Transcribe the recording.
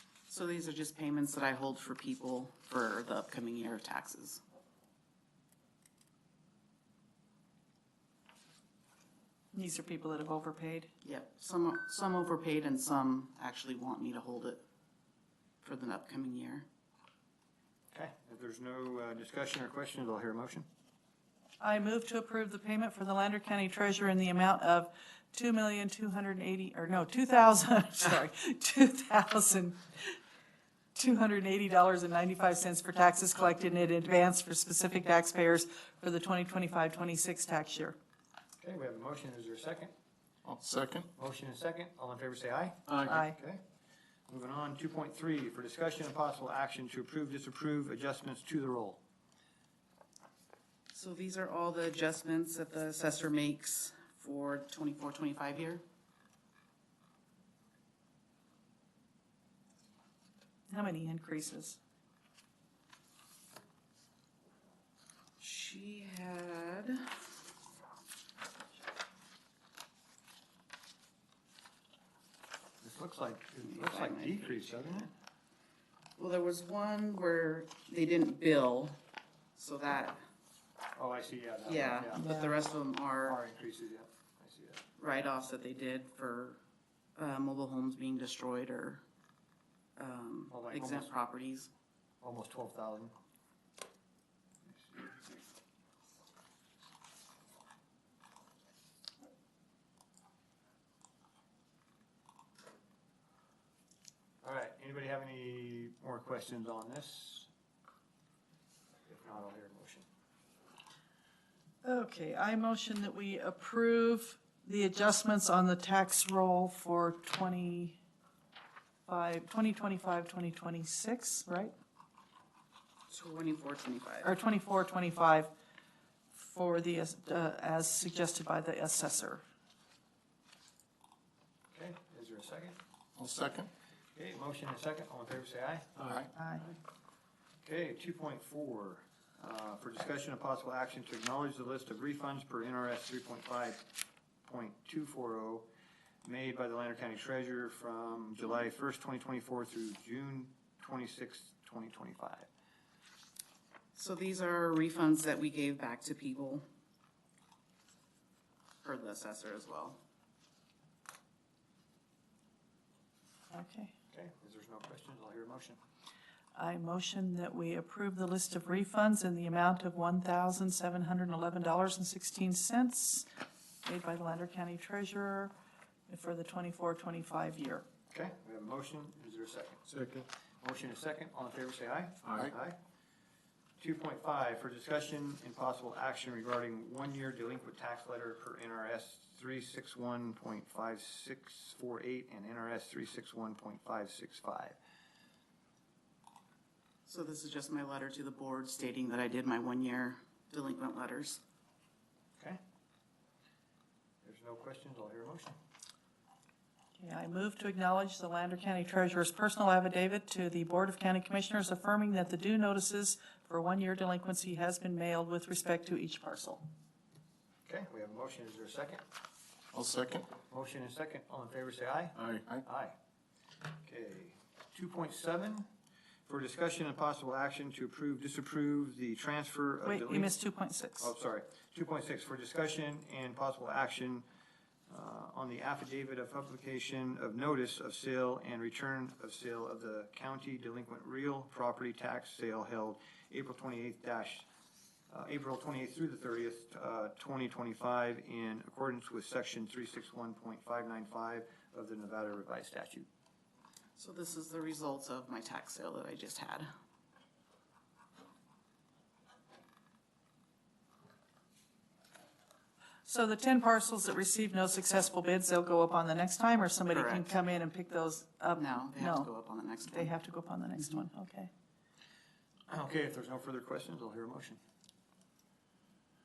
So these are just payments that I hold for people for the upcoming year of taxes. These are people that have overpaid. Yep, some, some overpaid and some actually want me to hold it for the upcoming year. Okay, if there's no uh, discussion or questions, I'll hear a motion. I move to approve the payment for the Lander County Treasurer in the amount of two million, two hundred and eighty, or no, two thousand, sorry, two thousand, two hundred and eighty dollars and ninety-five cents for taxes collected in advance for specific taxpayers for the 2025-26 tax year. Okay, we have a motion. Is there a second? I'll second. Motion and second. All in favor, say aye. Aye. Okay. Moving on, two point three, for discussion and possible action to approve, disapprove adjustments to the roll. So these are all the adjustments that the assessor makes for 24-25 year. How many increases? She had. This looks like, it looks like decrease, doesn't it? Well, there was one where they didn't bill, so that, Oh, I see, yeah. that one, yeah, but the rest of them are Are increases, yeah. I see that. write-offs that they did for, uh, mobile homes being destroyed or, um, Well, like exempt almost- properties. Almost twelve thousand. All right, anybody have any more questions on this? If not, I'll hear a motion. Okay, I motion that we approve the adjustments on the tax roll for 25, 2025, 2026, right? Twenty-four, twenty-five. Or 24, 25 for the, uh, as suggested by the assessor. Okay, is there a second? I'll second. Okay, motion and second, all in favor say aye. Aye. Aye. Okay, two point four, uh, for discussion of possible action to acknowledge the list of refunds per NRS three point five point two four oh made by the Lander County Treasurer from July first, twenty twenty-four through June twenty-sixth, twenty twenty-five. So these are refunds that we gave back to people for the assessor as well. Okay. Okay, if there's no questions, I'll hear a motion. I motion that we approve the list of refunds in the amount of $1,711.16 made by the Lander County Treasurer for the 24, 25 year. Okay, we have a motion, is there a second? Second. Motion is second, all in favor say aye. Aye. Two point five, for discussion and possible action regarding one-year delinquent tax letter per NRS three six one point five six four eight and NRS three six one point five six five. So this is just my letter to the board stating that I did my one-year delinquent letters. Okay? There's no questions, I'll hear a motion. Okay, I move to acknowledge the Lander County Treasurer's personal affidavit to the Board of County Commissioners affirming that the due notices for one-year delinquency has been mailed with respect to each parcel. Okay, we have a motion, is there a second? I'll second. Motion is second, all in favor say aye. Aye. Aye. Okay, two point seven, for discussion and possible action to approve, disapprove the transfer of Wait, delinquent. you missed 2.6. Uh, Oh, sorry, two point six, for discussion and possible action uh, on the affidavit of publication of notice of sale and return of sale of the county delinquent real property tax sale held April twenty-eighth dash, uh, April twenty-eighth through the thirtieth, uh, twenty twenty-five, in accordance with section three six one point five nine five of the Nevada Revised Statute. So this is the results of my tax sale that I just had. So the 10 parcels that received no successful bids, they'll go up on the next time, or somebody can Correct. come in and pick those up? No, they have to go up on the next They one. have to go up on the next one, okay. Okay, if there's no further questions, I'll hear a motion.